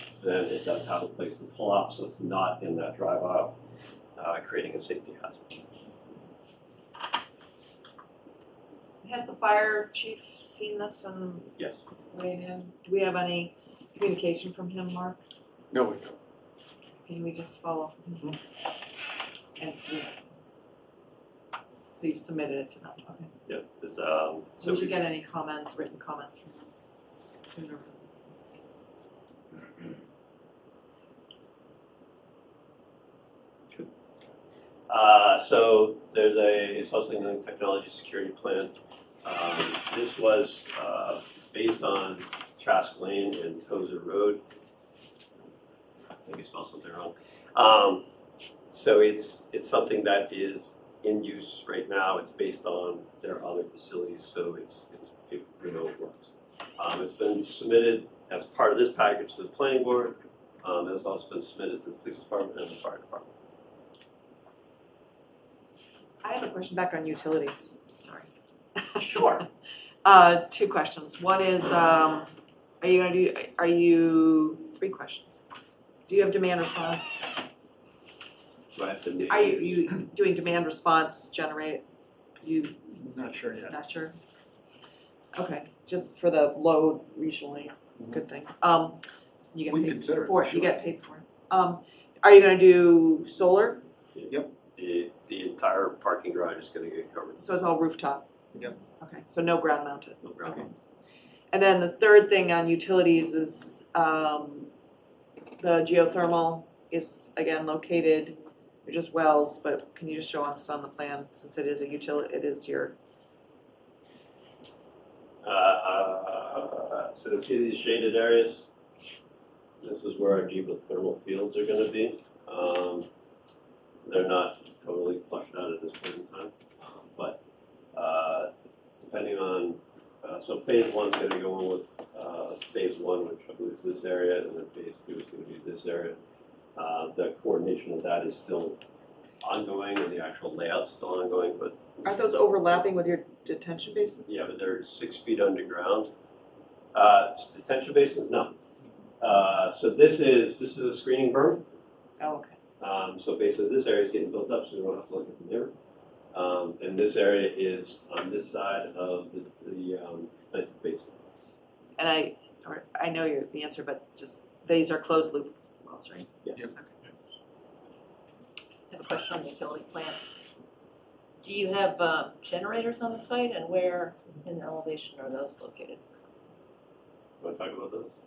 then it does have a place to pull up, so it's not in that drive aisle, uh, creating a safety hazard. Has the fire chief seen this and Yes. weighed in? Do we have any communication from him, Mark? No, we don't. Can we just follow up with him? And yes. So you submitted it to them, okay. Yep, it's, um, so So we we, get any comments, written comments from him sooner? uh, so there's a Sussex Link Technology Security Plan. Um, this was, uh, based on Trask Lane and Tozer Road. I think I spelled something wrong. Um, so it's, it's something that is in use right now, it's based on their other facilities, so it's, it's, it, you know, it works. Um, it's been submitted as part of this package to the planning board, um, it's also been submitted to the police department and the fire department. I have a question back on utilities, sorry. Sure. Uh, two questions. One is, um, are you gonna do, are you, three questions. Do you have demand response? Do I have to name? Are you, you doing demand response generate, you Not sure yet. not sure? Okay, just for the load regionally, it's a good thing. Um, you get We paid consider it, for it, you sure. get paid for it. Um, are you gonna do solar? The, the entire parking garage is gonna get covered, So it's all rooftop? Yep. Okay, so no ground mounted. no ground. And then the third thing on utilities is, um, the geothermal is again located, they're just wells, but can you just show us on the plan, since it is a utility, it is your Uh, so you see these shaded areas? This is where our geothermal fields are gonna be. Um, they're not totally flushed out at this point in time, but, uh, depending on, uh, so phase one's gonna go in with, uh, phase one, which I believe is this area, and then phase two is gonna be this area. Uh, the coordination of that is still ongoing, and the actual layout's still ongoing, but Aren't those overlapping with your detention basins? yeah, but they're six feet underground. Uh, s- detention basins, no. Uh, so this is, this is a screening berm. Oh, okay. Um, so basically this area is getting built up, so we don't have to look at the neighbor. Um, and this area is on this side of the, the, um, detention basin. And I, or I know your, the answer, but just, these are closed loop wells, right? Yeah. Yep. Okay. Have a question on the utility plant. Do you have uh, generators on the site and where in elevation are those located? Want to talk about those?